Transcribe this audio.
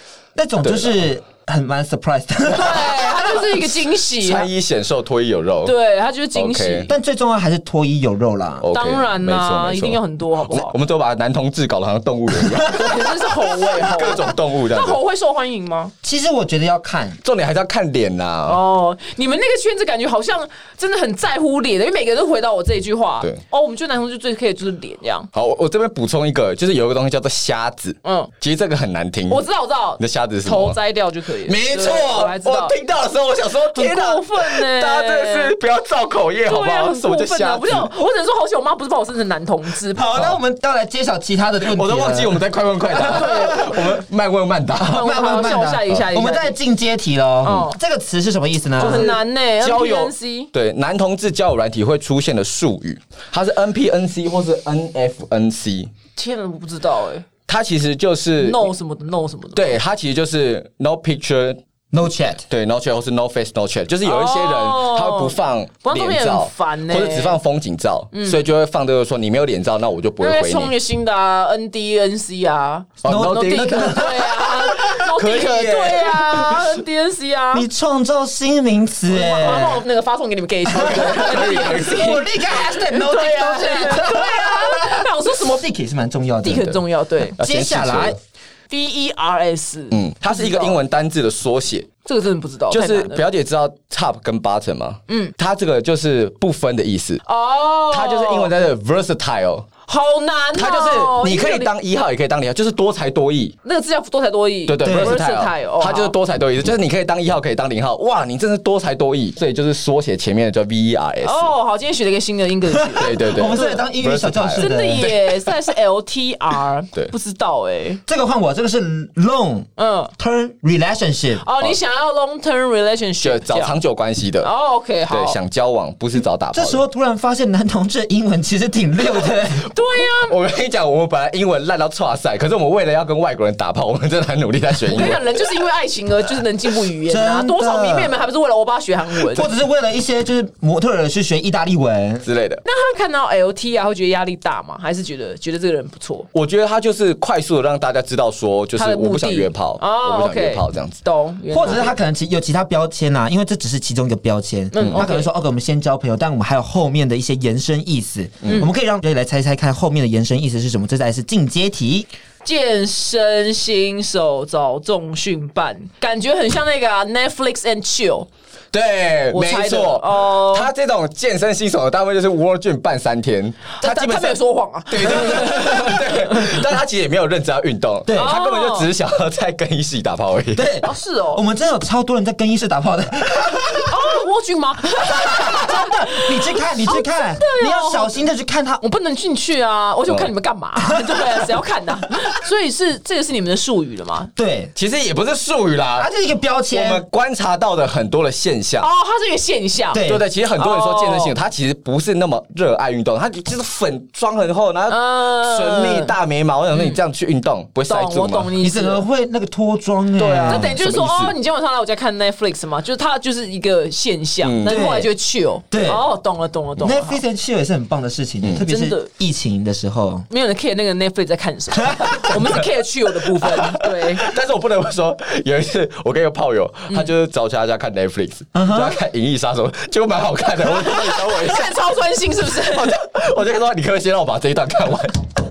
那种就是很蛮 surprise 对，的。 他就是一个惊喜，啊穿衣显瘦，脱衣有肉。对他就是惊喜哦 OK。但最重要还是脱衣有肉啦。 OK，当然没错啦，没错一定有很多，好不我好我？们都把男同志搞得好像动物园一样，可是是猴味猴。 各种动物这啊那样子。猴会受欢迎吗？其实我觉得要看，重点还是要看脸呐。哦，你们那个圈子感觉好像真的很在乎脸的，因为每个人都回答我这一句话。对哦，我们觉得男同志最可以就是脸这样。好，我我这边补充一个，就是有一个东西叫做虾子，嗯，其实这个很难听。我知道，我知道。你的虾子是什么头摘掉就可以了。没错，对我还知道我。听到的时候，我想说，天哪，过分呢大家真的是不要造口业，好不对啊，好？很什么过叫分啊！瞎不子是，？我只能说好险，我妈不是把我生成男同 志。好，那我们要来揭晓其啊他的问题了。哎我都忘记我们在快问快 答，我们慢问慢答。慢慢慢好下一个下一个下一个我们在进阶题喽嗯。这个词是什么意思呢？哦很难呢、交友 NPNC 对男同志交友软体会出现的术语，它是 NPNC 或是 NFNC，天哪，我不知道哎、它其实就是。 no 什么的，no 什么的，对，它其实就是 no picture， No chat。对 no chat 或是 no face no chat，就是有一些人哦他会不放不放照脸片照很，烦欸或者只放风景照，所以就会放这个说你没有脸照，那我就不因会为回冲一你。个新的啊，NDNC 啊哦 No- no ，no dick 对啊，no 可以 dick 耶对啊，NDNC 啊，你创造新名词然哎！后那个发送给你们 gay 圈，NDNC，我立刻 hashtag no 对啊， dick 对 no 啊，那我说什么 dick 也是蛮重要的。 dick 很重要， 对要接先下试来车，D E R S，啊嗯，它是一个英文单字的缩写，这个真的不知道，就是太难了表姐知道 top 跟 bottom 吗？嗯，它这个就是不分的意思，哦，它就是英文单字 versatile，好难哦，它就是你可因为以有点当一号也可以当零号，就是多才多艺。那个字叫多才多艺，对对对，versatile，哦，versatile，它就是多才多艺，就是你可以当一号，可以当零号，哇，你真是多才多艺，所以就是缩写前面的叫 V E R 哦 S，好，哦好，今天学了一个新的英格字。对对对，我们是来当英语小教室 真的耶，现在是 LTR， 对不知道哎、这个换我，这个是 long 嗯， term relationship。哦，你想要 long term relationship，就找长久关系的，哦，OK，好，对，对呀、想交往不是找打炮这的。时候突然发现男同志的英文其实挺 溜的，啊我跟你讲，我们本来英文烂到差赛，可是我们为了要跟外国人打炮， 我们真的很努力在学英我跟你文讲，。人就是因为爱情而就是能进步语言啊，真的多少迷妹们还不是为了欧巴学韩文？或者是为了一些就是模特儿去学意大利文。之类的，那他看到 LT 啊，会觉得压力大吗？还是觉得觉得这个人不错？我觉得他就是快速的让大家知道说，就是他的目的我不想约炮，哦我不想约 OK 炮这样子。懂？原来或者是他可能其有其他标签呐、啊，因为这只是其中一个标签。嗯他可能说哦 OK，我们先交朋友，但我们还有后面的一些延伸意思。嗯我们可以让人来猜猜看后面的延伸意思是什么。这才是进阶题。健身新手找重训办，感觉很像那个、啊、Netflix and Chill，对，我没猜的错。哦哦，他这种健身新手的大部分就是 World Gym 办三天，他基本他上没有。说谎啊。对对 对对，但他其实也没有认真要运动，对他根本就只是想要在更衣室里打炮而已。对，哦，是哦，我们真的有超多人在更衣室打炮的， 哦，蜗居吗？ 真的，你去看，你去看，哦你要小心的去看他我。不能进去啊！而且我看你们干嘛、哦对不对？谁要看呢、啊所以是这个是你们的术语了吗？对，其实也不是术语啦它，就是一个标我签们。观察到的很多的现象啊哦。，它是一个现象。对对不对，其实很多人说健身性，哦他其实不是那么热爱运动，他就是粉妆很厚，然后唇蜜大眉毛，我想说你这样去运动不会塞嗯懂住我吗懂？你啊你意思整个会那个脱妆哎。对啊那等于就是说，什么意哦思，你今天晚上来我家看 Netflix 嘛，就是它就是一个现象，嗯那、后来就会去哦。对哦，懂了，懂了，懂了。好 Netflix and chill 也是很棒的事情，特别嗯真的是疫情的时候。没有人 care 那个 Netflix 在看什么， 我们是 care 去有的部分。对， 但是我不能不说，有一次我跟一个炮友，嗯他就是找其他家看 Netflix，就要看《银翼杀手》，结果蛮好看的。我就说你找 我一下，看超专心是不是？我就我就跟他说，你可不可以先让我把这一段看完？